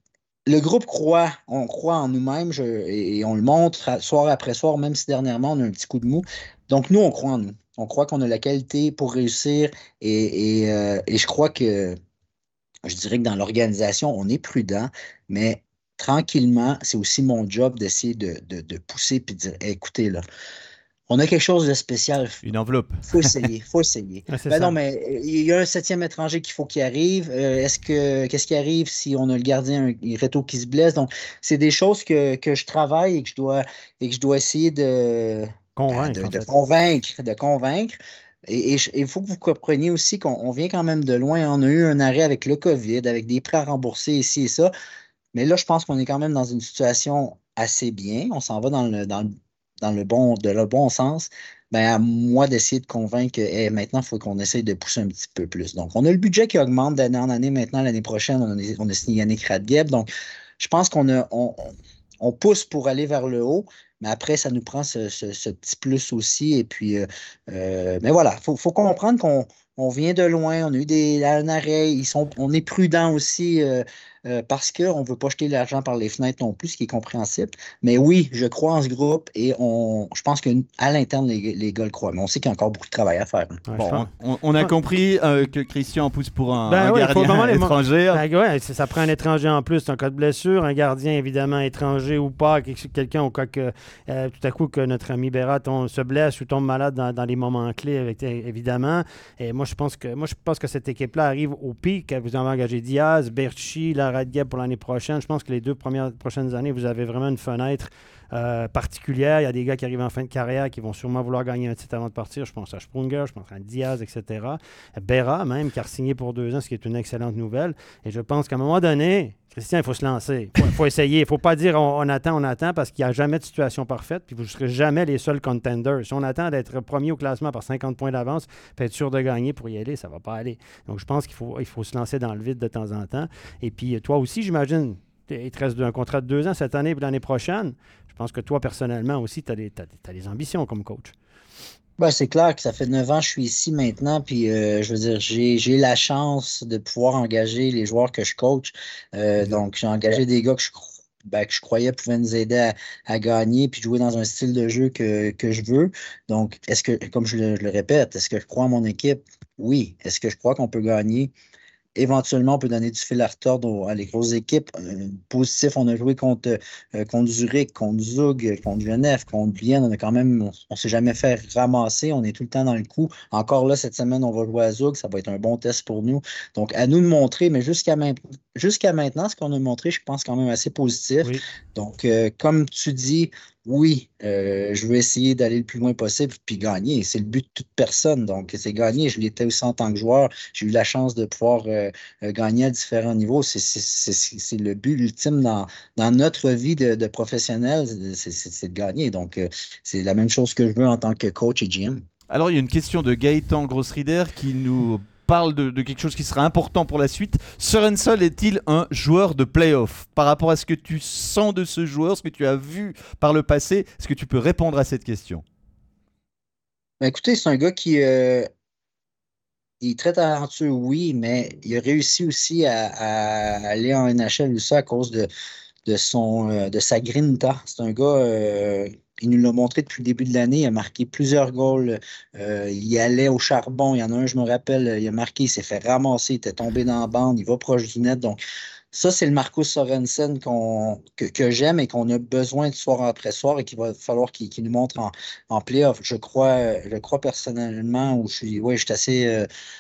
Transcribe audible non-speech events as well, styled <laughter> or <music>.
le groupe croit, on croit en nous-mêmes et, on le montre soir après soir, même si dernièrement on a un petit coup de mou. Donc, nous, on croit en nous. On croit qu'on a la qualité pour réussir et, euh, je crois que je dirais que dans l'organisation, on est prudent, mais tranquillement, c'est aussi mon job d'essayer de, pousser et de dire écoutez, là, on a quelque chose de spécial. Une enveloppe. Il faut essayer, il faut essayer. <laughs> ben non, mais euh, il y a un septième étranger qu'il faut qu'il arrive. Euh, est-ce que qu'est-ce qui arrive si on a le gardien un réto qui se blesse? Donc, c'est des choses que, je travaille et que je dois et que je dois essayer de, convaincre. de convaincre, de convaincre. Et il faut que vous compreniez aussi qu'on vient quand même de loin. On a eu un arrêt avec le COVID, avec des prêts à rembourser ici et ça. Mais là, je pense qu'on est quand même dans une situation assez bien. On s'en va dans le, dans, le bon, de le bon sens. Ben, à moi d'essayer de convaincre que maintenant, il faut qu'on essaye de pousser un petit peu plus. Donc, on a le budget qui augmente d'année en année. Maintenant, l'année prochaine, on a, on a signé Yannick Radgeb. Donc, je pense qu'on a, on pousse pour aller vers le haut. Mais après, ça nous prend ce, petit plus aussi. Et puis, euh, euh, mais voilà, il faut, comprendre qu'on on vient de loin, on a eu des, un arrêt, ils sont, on est prudent aussi. Euh, euh, parce qu'on ne veut pas jeter l'argent par les fenêtres non plus, ce qui est compréhensible. Mais oui, je crois en ce groupe et on, je pense qu'à l'interne, les, gars le croient. Mais on sait qu'il y a encore beaucoup de travail à faire. bon, on, a compris euh, que Christian pousse pour un, ben gardien étranger. Ben ça prend un étranger en plus en cas de blessure, un gardien évidemment étranger ou pas, quelqu'un au cas que euh, tout à coup que notre ami Bérat se blesse ou tombe malade dans, les moments clés, avec, évidemment. Et moi, je pense que moi je pense que cette équipe-là arrive au pic. Vous avez engagé Diaz, Berchi, la Red pour l'année prochaine. Je pense que les deux premières prochaines années, vous avez vraiment une fenêtre euh, particulière. Il y a des gars qui arrivent en fin de carrière qui vont sûrement vouloir gagner un titre avant de partir. Je pense à Sprunger, je pense à Diaz, etc. Berra, même, qui a signé pour deux ans, ce qui est une excellente nouvelle. Et je pense qu'à un moment donné, Christian, il faut se lancer. Il faut, essayer. Il ne faut pas dire on, attend, on attend, parce qu'il n'y a jamais de situation parfaite, puis vous ne serez jamais les seuls contenders. Si on attend d'être premier au classement par 50 points d'avance, puis être sûr de gagner pour y aller, ça ne va pas aller. Donc, je pense qu'il faut, faut se lancer dans le vide de temps en temps. Et puis, toi aussi, j'imagine, il te reste un contrat de deux ans cette année et l'année prochaine. Je pense que toi, personnellement aussi, tu as, des ambitions comme coach. Ben, c'est clair que ça fait neuf ans que je suis ici maintenant, puis euh, je veux dire, j'ai la chance de pouvoir engager les joueurs que je coach. Euh, donc, j'ai engagé des gars que je, ben, que je croyais pouvaient nous aider à, gagner puis jouer dans un style de jeu que, je veux. Donc, est-ce que, comme je le répète, est-ce que je crois en mon équipe? Oui. Est-ce que je crois qu'on peut gagner? Éventuellement, on peut donner du fil à retordre à les grosses équipes. Euh, positif, on a joué contre, euh, contre Zurich, contre Zug, contre Genève, contre Vienne. On a quand même, on, ne s'est jamais fait ramasser. On est tout le temps dans le coup. Encore là, cette semaine, on va jouer à Zug. Ça va être un bon test pour nous. Donc, à nous de montrer, mais jusqu'à maintenant, ce qu'on a montré, je pense quand même assez positif. Donc, euh, comme tu dis, oui, euh, je veux essayer d'aller le plus loin possible puis gagner. C'est le but de toute personne. Donc, c'est gagner. Je l'étais aussi en tant que joueur. J'ai eu la chance de pouvoir euh, euh, gagner à différents niveaux. C'est le but ultime dans, notre vie de, de professionnel, c'est de gagner. Donc, c'est la même chose que je veux en tant que coach et GM. Alors, il y a une question de Gaëtan Grossrider qui nous parle de, quelque chose qui sera important pour la suite. Sorensen est-il un joueur de playoff? Par rapport à ce que tu sens de ce joueur, ce que tu as vu par le passé, est-ce que tu peux répondre à cette question? Ben, Écoutez, c'est un gars qui euh, est très talentueux, oui, mais il a réussi aussi à, aller en NHL aussi à cause de, de, son, euh, de sa grinta. C'est un gars euh, il nous l'a montré depuis le début de l'année. Il a marqué plusieurs goals. Euh, il allait au charbon. Il y en a un, je me rappelle, il a marqué, il s'est fait ramasser, il était tombé dans la bande, il va proche du net. Donc, ça, c'est le Marcus Sorensen que, j'aime et qu'on a besoin de soir après soir et qu'il va falloir qu'il nous montre en, en playoff. Je crois, je crois personnellement, ou je suis, ouais, je suis assez euh,